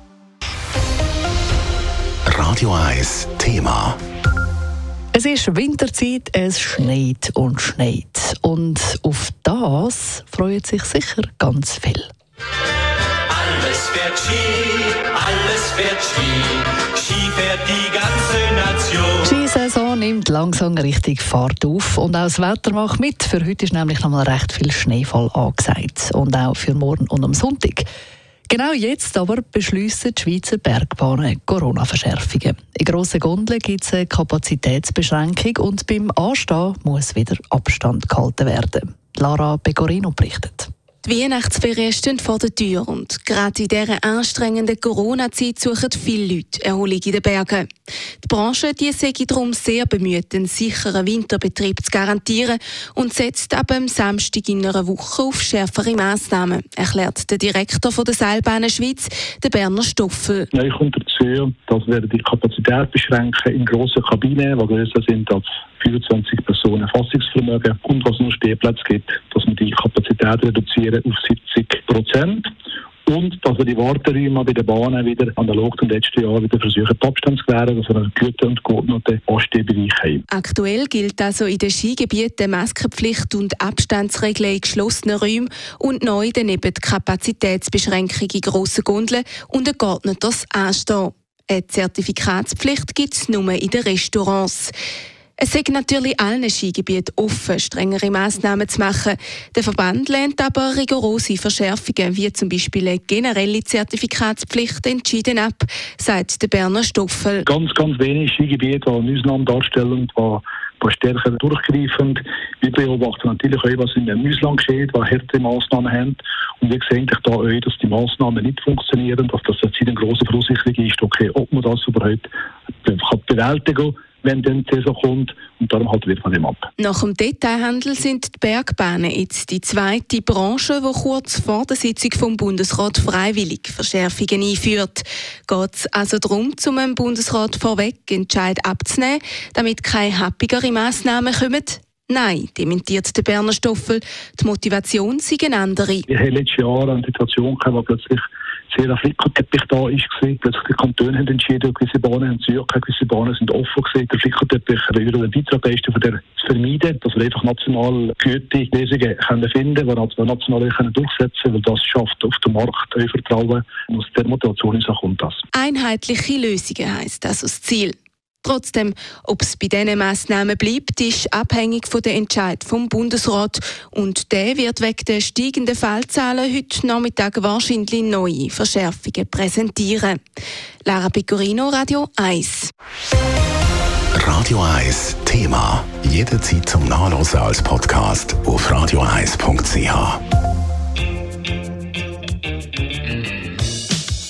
Radio 1 Thema. Es ist Winterzeit, es schneit und schneit. Und auf das freut sich sicher ganz viel. Alles wird Ski, alles wird Ski, Ski fährt die ganze Nation. Skisaison nimmt langsam richtig Fahrt auf und auch das Wetter macht mit. Für heute ist nämlich noch mal recht viel Schneefall angesagt und auch für morgen und am Sonntag. Genau jetzt aber beschließen die Schweizer Bergbahnen Corona-Verschärfungen. In grossen Gondeln gibt es eine Kapazitätsbeschränkung und beim Anstehen muss wieder Abstand gehalten werden. Lara Pecorino berichtet. Die Weihnachtsferien stehen vor der Tür und gerade in dieser anstrengenden Corona-Zeit suchen viele Leute Erholung in den Bergen. Die Branche die sei darum sehr bemüht, einen sicheren Winterbetrieb zu garantieren und setzt ab dem Samstag in einer Woche auf schärfere Massnahmen, erklärt der Direktor der Seilbahnen Schweiz, der Berner Stoffel. Neu kommt dazu, dass wir die Kapazität beschränken in grossen Kabinen, die grösser sind als 24 Personen Fassungsvermögen und was nur Stehplätze gibt, dass wir die Kapazität reduzieren auf 70 Prozent. Und dass wir die Warteräume bei den Bahnen wieder analog zum letzten Jahr wieder versuchen, Abstand zu gewähren, dass wir einen guten und geordneten Anstehbereich haben. Aktuell gilt also in den Skigebieten Maskenpflicht und Abstandsregeln in geschlossenen Räumen und neu daneben die Kapazitätsbeschränkung in grossen Gondeln und ein geordnetes Anstehen. Eine Zertifikatspflicht gibt es nur in den Restaurants. Es sei natürlich allen Skigebieten offen, strengere Massnahmen zu machen. Der Verband lehnt aber rigorose Verschärfungen, wie zum Beispiel eine generelle Zertifikatspflicht, entschieden ab, sagt der Berner Stoffel. Ganz, ganz wenige Skigebiete, die eine Ausnahme darstellen, die stärker durchgreifend. Wir beobachten natürlich auch, was in dem Ausland geschieht, was harte Massnahmen haben. Und wir sehen da auch, dass die Massnahmen nicht funktionieren, dass das jetzt eine grosse Verunsicherung ist, okay, ob man das überhaupt bewältigen kann wenn dann die Saison kommt. Und darum halten wir von dem ab. Nach dem Detailhandel sind die Bergbahnen jetzt die zweite Branche, die kurz vor der Sitzung vom Bundesrat freiwillig Verschärfungen einführt. Geht es also darum, zum Bundesrat vorweg Entscheid abzunehmen, damit keine happigere Massnahmen kommen? Nein, dementiert der Berner Stoffel. Die Motivation sei eine andere. Wir haben letztes Jahr eine Situation wo plötzlich sehr Flickerteppich da war. Plötzlich die Kantone haben entschieden, gewisse Bahnen haben zu, gewisse Bahnen sind offen gewesen. Der Flickerteppich würde einen Beitrag leisten, um zu vermeiden, dass wir einfach national gute Lösungen können finden können, die national können durchsetzen weil das schafft auf dem Markt Vertrauen. Und aus der Motivation kommt das. Einheitliche Lösungen heisst das als Ziel. Trotzdem, ob es bei diesen Massnahmen bleibt, ist abhängig von der Entscheid vom Bundesrat. Und der wird wegen der steigenden Fallzahlen heute Nachmittag wahrscheinlich neue Verschärfungen präsentieren. Lara Pecorino, Radio 1. Radio 1 Thema. Jederzeit zum Nachlesen als Podcast auf radio1.ch.